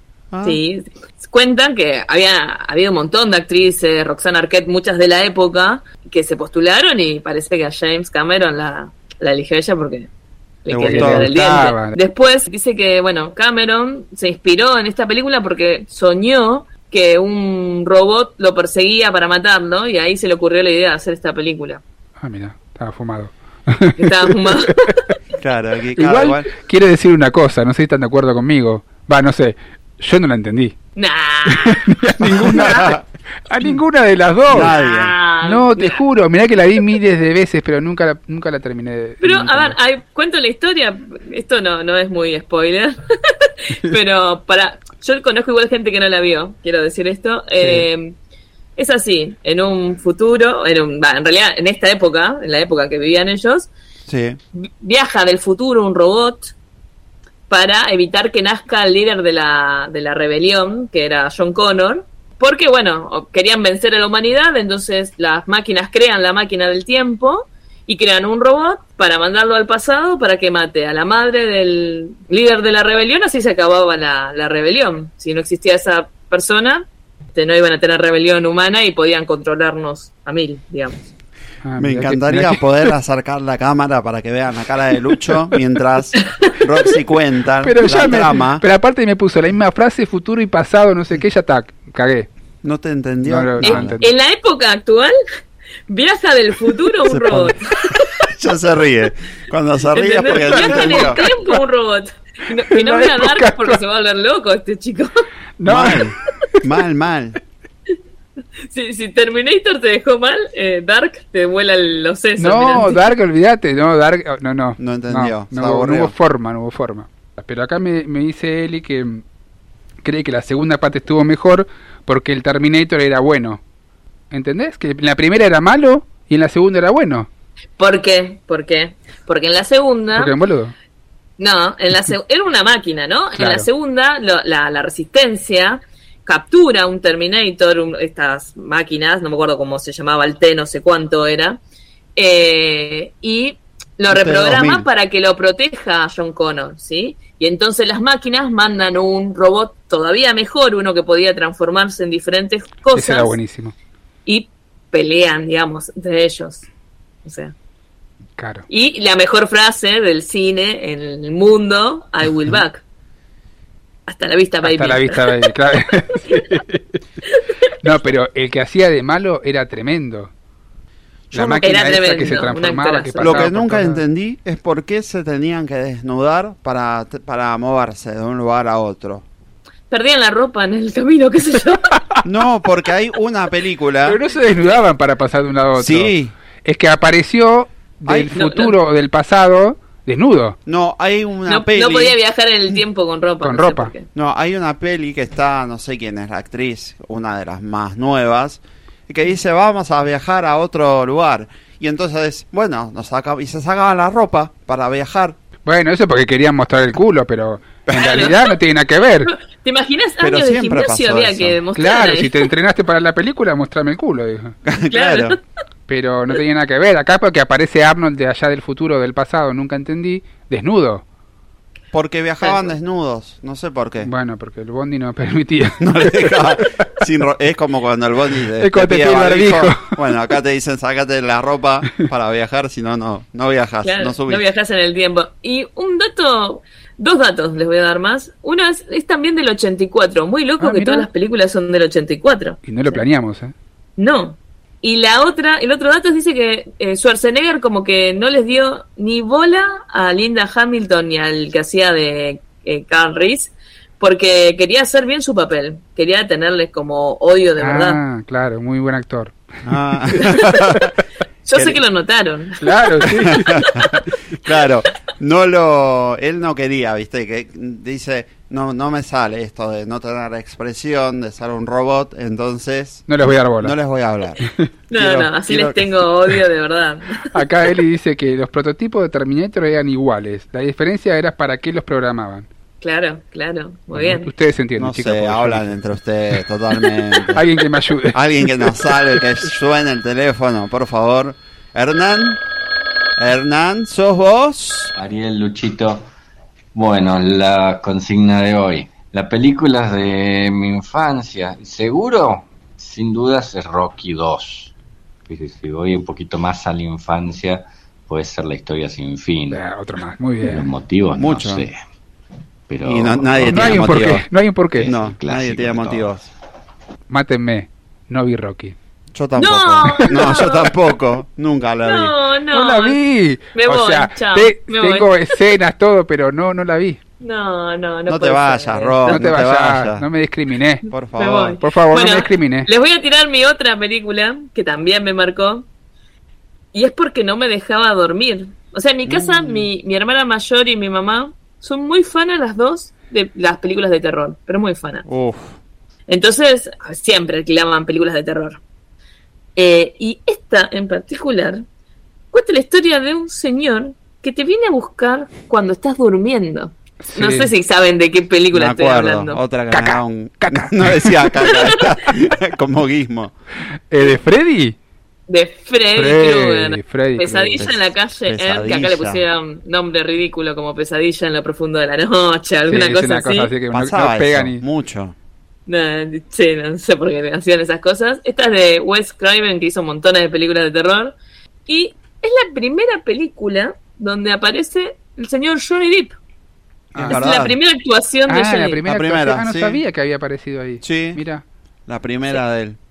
Sí, cuentan que había habido un montón de actrices, Roxana Arquette, muchas de la época, que se postularon y parece que a James Cameron la, la eligió ella porque le gustó. el diente. Después dice que, bueno, Cameron se inspiró en esta película porque soñó que un robot lo perseguía para matarlo y ahí se le ocurrió la idea de hacer esta película. Ah, mira, estaba fumado. Estaba fumado. Claro, aquí Igual, igual. quiere decir una cosa, no sé si están de acuerdo conmigo. Va, no sé, yo no la entendí. Nah. ninguna, a ninguna de las dos. Nadie. No, te juro, mirá que la vi miles de veces, pero nunca la, nunca la terminé de... Pero, a ver, hay- cuento la historia. Esto no, no es muy spoiler. pero para. Yo conozco igual gente que no la vio, quiero decir esto. Eh, es así, en un futuro, en, un- va, en realidad en esta época, en la época que vivían ellos, Sí. viaja del futuro un robot para evitar que nazca el líder de la, de la rebelión, que era John Connor. Porque, bueno, querían vencer a la humanidad, entonces las máquinas crean la máquina del tiempo y crean un robot para mandarlo al pasado para que mate a la madre del líder de la rebelión, así se acababa la, la rebelión. Si no existía esa persona, este, no iban a tener rebelión humana y podían controlarnos a mil, digamos. Ah, Me que- encantaría que- poder acercar la cámara para que vean la cara de Lucho mientras Roxy cuenta Pero la me, trama. pero aparte me puso la misma frase, futuro y pasado, no sé qué, ya está, cagué. No te entendió. No, no, no, En, entendí. en la época actual, viaja del futuro un robot. Ya se ríe. Cuando se ríe es porque Viaja en el tiempo un robot. Y no, me la a época Dark porque se va a volver loco este chico. Mal, mal, mal. Si, si Terminator te dejó mal, eh, Dark te vuela el- los sesos. No, mirá. Dark, olvídate, no, Dark, oh, no, no. No entendió, No, hubo, no aburrió. hubo forma, no hubo forma. Pero acá me, me dice Eli que, cree que la segunda parte estuvo mejor porque el Terminator era bueno. ¿Entendés? Que en la primera era malo y en la segunda era bueno. ¿Por qué? ¿Por qué? Porque en la segunda... Porque boludo. No, en la era una máquina, ¿no? En la segunda, lo- la, la resistencia captura un Terminator, un- estas máquinas, no me acuerdo cómo se llamaba, el T, no sé cuánto era, eh, y lo El reprograma T-2000. para que lo proteja a John Connor, ¿sí? Y entonces las máquinas mandan un robot todavía mejor, uno que podía transformarse en diferentes Ese era cosas, buenísimo. y pelean, digamos, entre ellos. O sea, Claro. y la mejor frase del cine en el mundo, I will back. Hasta la vista, baby. Hasta la vista, baby, claro. no, pero el que hacía de malo era tremendo. La Yo máquina Era esa que tremendo, se transformaba, que. Lo que nunca entendí es por qué se tenían que desnudar para, para moverse de un lugar a otro. Perdían la ropa en el camino, qué sé yo. No, porque hay una película. Pero no se desnudaban para pasar de un lado a otro. Sí. Es que apareció del Ay, no, futuro o del pasado desnudo. No, hay una No, peli. no podía viajar en el tiempo con ropa. Con no ropa. No, hay una peli que está, no sé quién es la actriz, una de las más nuevas, y que dice, vamos a viajar a otro lugar. Y entonces, bueno, nos saca, y se sacaban la ropa para viajar. Bueno, eso porque querían mostrar el culo, pero en realidad no tiene nada que ver. ¿Te imaginas Pero años de siempre gimnasio había eso. que demostrar? Claro, si te entrenaste para la película, mostrame el culo, dijo. claro. Pero no tenía nada que ver. Acá porque aparece Arnold de allá del futuro, del pasado, nunca entendí, desnudo. Porque viajaban desnudos, no sé por qué. Bueno, porque el Bondi no permitía. No le dejaba sin ro- es como cuando el bondi te, Es te pide barbijo. Bueno, acá te dicen sacate la ropa para viajar, si no, no, no viajas, Claro, no no, subís. viajas en el tiempo. Y un dato, dos datos les voy a dar más. Uno es, es también del 84. Muy loco Ah, que mirá. todas las películas son del 84. Y no lo planeamos, ¿eh? No. Y la otra, el otro dato dice que eh, Schwarzenegger como que no les dio ni bola a Linda Hamilton ni al que hacía de eh, Carl Reese porque quería hacer bien su papel. Quería tenerles como odio de verdad. Ah, claro, muy buen actor. Ah. Yo sé que lo notaron. Claro, sí. claro, no lo, él no quería, viste, que dice, no, no me sale esto de no tener expresión, de ser un robot, entonces No les voy a dar bola. no les voy a hablar. No, Quiero- no, así quiero- les tengo odio de verdad. Acá Eli dice que los prototipos de Terminator eran iguales. La diferencia era para qué los programaban. Claro, claro, muy bien. Ustedes entienden, No chicos. sé, hablan entre ustedes totalmente. Alguien que me ayude. Alguien que nos salve, que suene el teléfono, por favor. Hernán, Hernán, ¿sos vos? Ariel Luchito. Bueno, la consigna de hoy. Las películas de mi infancia, seguro, sin dudas, es Rocky 2. Si, voy un poquito más a la infancia, puede ser la historia sin fin. Ah, otro más, muy bien. Los motivos, Mucho. no sé. Pero Y no- nadie No tiene hay un motivos. porqué, no hay un porqué. No, nadie tiene motivos. Mátenme, no vi Rocky. Yo tampoco. No. No, yo tampoco. Nunca la vi. No, no. No la vi. Me o voy, sea, chao, te- me voy. tengo escenas, todo, pero no, no la vi. No, no, no. No te vayas, ser. Rob. no te no te vayas, vayas. no me discriminé. Por favor. Por favor, Bueno, no me discriminé. Les voy a tirar mi otra película que también me marcó. Y es porque no me dejaba dormir. O sea, en mi casa, Mm. mi, mi hermana mayor y mi mamá son muy fanas las dos de las películas de terror. Pero muy fanas. Uf. Entonces, siempre alquilaban películas de terror. Eh, y esta en particular cuenta la historia de un señor que te viene a buscar cuando estás durmiendo. No sé si saben de qué película me estoy acuerdo. hablando. Otra Caca, caca. No decía caca. como guismo. ¿Eh, ¿De Freddy? De Freddy, Freddy, Pesadilla en la calle, Elm, que acá le pusieron nombre ridículo como Pesadilla en lo profundo de la noche, alguna Sí, es cosa, una así. cosa así que no, Pasaba no pega eso, ni. mucho. No, sí, no sé por qué hacían esas cosas. Esta es de Wes Craven, que hizo montones de películas de terror. Y es la primera película donde aparece el señor Johnny Depp. Ah, es verdad. la primera actuación de Ah, Johnny la Depp. primera. La primera, actuación. Ah, no sí. sabía que había aparecido ahí. Sí. Mira. La primera de él.